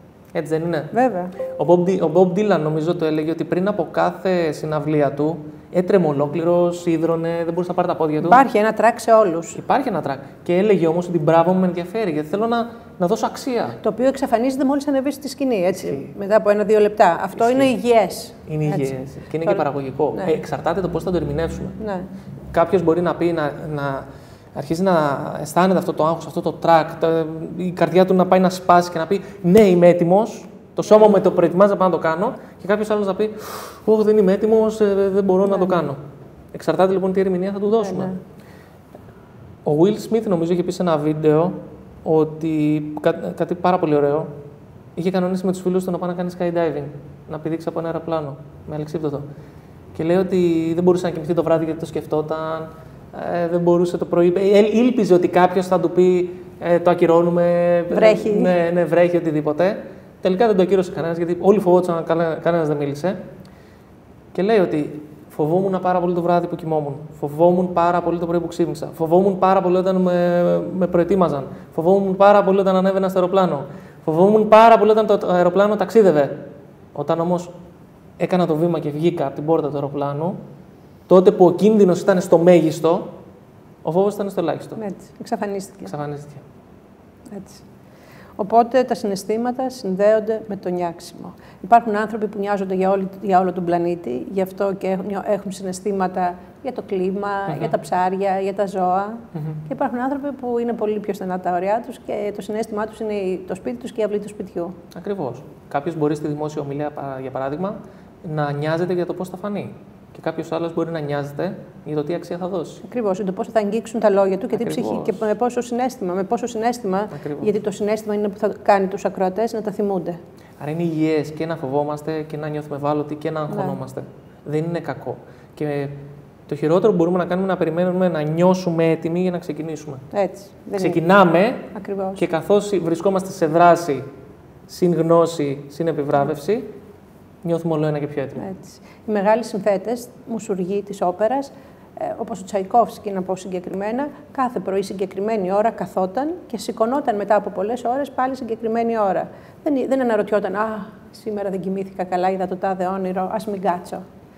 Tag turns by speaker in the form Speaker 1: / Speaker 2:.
Speaker 1: Έτσι δεν είναι;
Speaker 2: Βέβαια.
Speaker 1: Ο Bob, Di- ο Bob Dylan νομίζω το έλεγε ότι πριν από κάθε συναυλία του έτρεμε ολόκληρος, ίδρωνε, δεν μπορούσε να πάρει τα πόδια του.
Speaker 2: Υπάρχει ένα τρακ σε όλους.
Speaker 1: Υπάρχει ένα track. Και έλεγε όμως ότι μπράβο μου με ενδιαφέρει, γιατί θέλω να, να δώσω αξία.
Speaker 2: Το οποίο εξαφανίζεται μόλις ανεβεί στη σκηνή, έτσι. Μετά από ένα-δύο λεπτά. Αυτό
Speaker 1: Ισχύει.
Speaker 2: είναι υγιές.
Speaker 1: Είναι υγιές και είναι
Speaker 2: Τώρα-
Speaker 1: και παραγωγικό.
Speaker 2: Ναι.
Speaker 1: Ε, εξαρτάται το πώς θα το ερμηνεύσουμε.
Speaker 2: Ναι.
Speaker 1: Κάποιος μπορεί να πει να, να αρχίζει να αισθάνεται αυτό το άγχος, αυτό το track, το- η καρδιά του να πάει να σπάσει και να πει Ναι, είμαι έτοιμος. Το σώμα μου με το προετοιμάζει να πάω να το κάνω. Και κάποιος άλλος να πει Όχι, δεν είμαι έτοιμος, δεν μπορώ να το κάνω. Εξαρτάται λοιπόν τι ερμηνεία θα του δώσουμε.
Speaker 2: ναι.
Speaker 1: Ο Will Smith νομίζω είχε πει σε ένα βίντεο ότι κά, κάτι πάρα πολύ ωραίο. Είχε κανονίσει με τους φίλους του να πάει να κάνει skydiving, να πηδήξει από ένα αεροπλάνο με αλεξίπτωτο. Και λέει ότι δεν μπορούσε να κοιμηθεί το βράδυ γιατί το σκεφτόταν, ε, δεν μπορούσε το πρωί. Ε, ήλπιζε ότι κάποιος θα του πει ε, το ακυρώνουμε. ε,
Speaker 2: Βρέχει.
Speaker 1: ναι, ναι, βρέχει, οτιδήποτε. Τελικά δεν το ακύρωσε κανένας γιατί όλοι φοβόντουσαν, κανένας δεν μίλησε. Και λέει ότι φοβόμουν πάρα πολύ το βράδυ που κοιμόμουν. Φοβόμουν πάρα πολύ το πρωί που ξύπνησα. Φοβόμουν πάρα πολύ όταν με, με προετοίμαζαν. Φοβόμουν πάρα πολύ όταν ανέβαινα στο αεροπλάνο. Φοβόμουν πάρα πολύ όταν το αεροπλάνο ταξίδευε. Όταν όμως έκανα το βήμα και βγήκα από την πόρτα του αεροπλάνου, τότε που ο κίνδυνος ήταν στο μέγιστο, ο φόβος ήταν στο ελάχιστο.
Speaker 2: Έτσι. Εξαφανίστηκε.
Speaker 1: Εξαφανίστηκε.
Speaker 2: Έτσι. Οπότε τα συναισθήματα συνδέονται με το νιάξιμο. Υπάρχουν άνθρωποι που νοιάζονται για, όλη, για όλο τον πλανήτη, γι' αυτό και έχουν, έχουν συναισθήματα για το κλιμα για τα ψάρια, για τα ζώα. Και υπάρχουν άνθρωποι που είναι πολύ πιο στενά τα ωριά τους και το συναίσθημά τους είναι το σπίτι τους και η αυλή του σπιτιού.
Speaker 1: Ακριβώς. Κάποιος μπορεί στη δημόσια ομιλία, πα- για παράδειγμα, να νοιάζεται για το πώς θα φανεί. Και κάποιος άλλος μπορεί να νοιάζεται για το τι αξία θα δώσει.
Speaker 2: Ακριβώς, το πώς θα αγγίξουν τα λόγια του και, τι
Speaker 1: Ακριβώς.
Speaker 2: ψυχή, και με πόσο συνέστημα. Με πόσο συνέστημα,
Speaker 1: Ακριβώς.
Speaker 2: γιατί το συνέστημα είναι που θα κάνει τους ακροατές να τα θυμούνται.
Speaker 1: Άρα είναι υγιές και να φοβόμαστε και να νιώθουμε ευάλωτοι και να αγχωνόμαστε. Δεν είναι κακό. Και το χειρότερο που μπορούμε να κάνουμε είναι να περιμένουμε να νιώσουμε έτοιμοι για να ξεκινήσουμε.
Speaker 2: Έτσι. Δεν
Speaker 1: Ξεκινάμε
Speaker 2: Ακριβώς.
Speaker 1: και καθώς βρισκόμαστε σε δράση συν γνώση, συν επιβράβευση, νιώθουμε όλο ένα και πιο έτοιμο.
Speaker 2: Έτσι. Οι μεγάλοι συνθέτες, μουσουργοί της όπερας, ε, όπως ο Τσαϊκόφσκι, να πω συγκεκριμένα, κάθε πρωί συγκεκριμένη ώρα καθόταν και σηκωνόταν μετά από πολλές ώρες πάλι συγκεκριμένη ώρα. Δεν, δεν αναρωτιόταν, Α, σήμερα δεν κοιμήθηκα καλά, είδα το τάδε όνειρο, ας μην κάτσω.